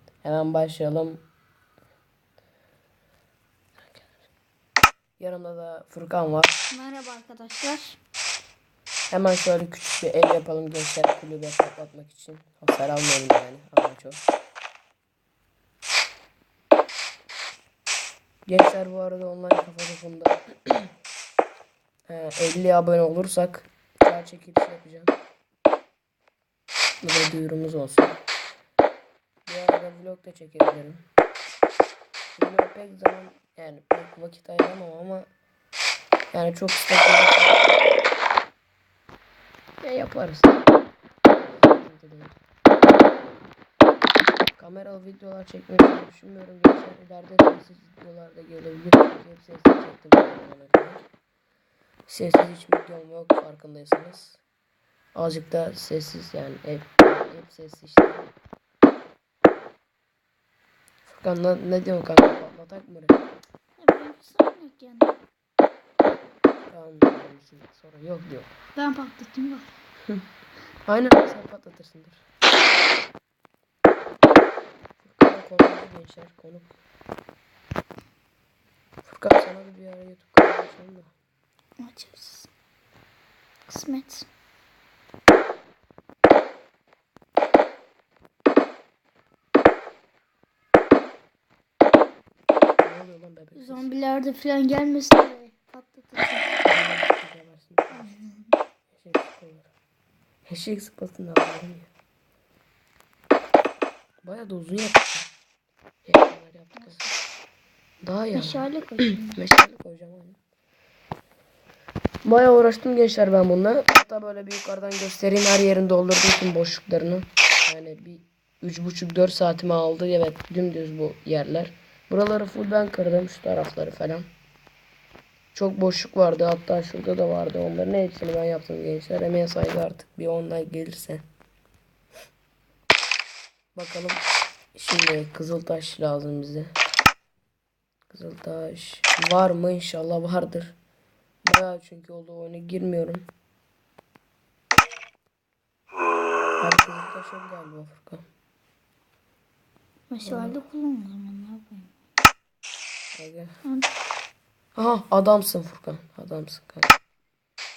Hemen başlayalım. Yanımda da Furkan var. Merhaba arkadaşlar. Hemen şöyle küçük bir ev yapalım gençler kulübe patlatmak için. Hasar almayalım yani ama çok. Gençler bu arada online kafa topunda Ee, 50 abone olursak daha çekiliş yapacağım. Bu da duyurumuz olsun. Bu arada vlog da çekebilirim. Vlog pek zaman yani pek vakit ayıramam ama yani çok istek ya yaparız. Kameralı videolar çekmeyi düşünmüyorum. Gençler ileride sessiz videolar da gelebilir. Hep sessiz çektim. Sessiz hiç videom yok farkındaysanız. Azıcık da sessiz yani hep, hep sessiz işte. Furkan ne, ne diyorsun kanka patlatak mı orayı? Ya benim sorun yok yani. Tamam diyorsun. Sonra yok diyor. Ben patlatayım var. Aynen sen patlatırsındır. Furkan'a konuk gençler konuk. Furkan sana da bir ara YouTube kanalı açalım da. Açarız. Kısmet. Zombiler de falan gelmesin de patlatırsın. Eşek sıpası. Eşek sıpasını alalım ya. Baya da uzun yaptık. yaptık. ya. Daha ya. Meşale koyayım. Meşale koyacağım. Baya uğraştım gençler ben bununla. Hatta böyle bir yukarıdan göstereyim her yerini doldurdum tüm boşluklarını. Yani bir üç buçuk dört saatimi aldı. Evet dümdüz bu yerler. Buraları full ben kırdım şu tarafları falan. Çok boşluk vardı hatta şurada da vardı. Onların hepsini ben yaptım gençler. Emeğe saygı artık bir online gelirse. Bakalım. Şimdi kızıltaş lazım bize. Kızıltaş var mı inşallah vardır. Bayağı çünkü oldu oyuna girmiyorum. Her kızıltaş yok galiba Furkan. Meşale kullan o zaman ne yapayım. Aha adamsın Furkan. Adamsın kanka.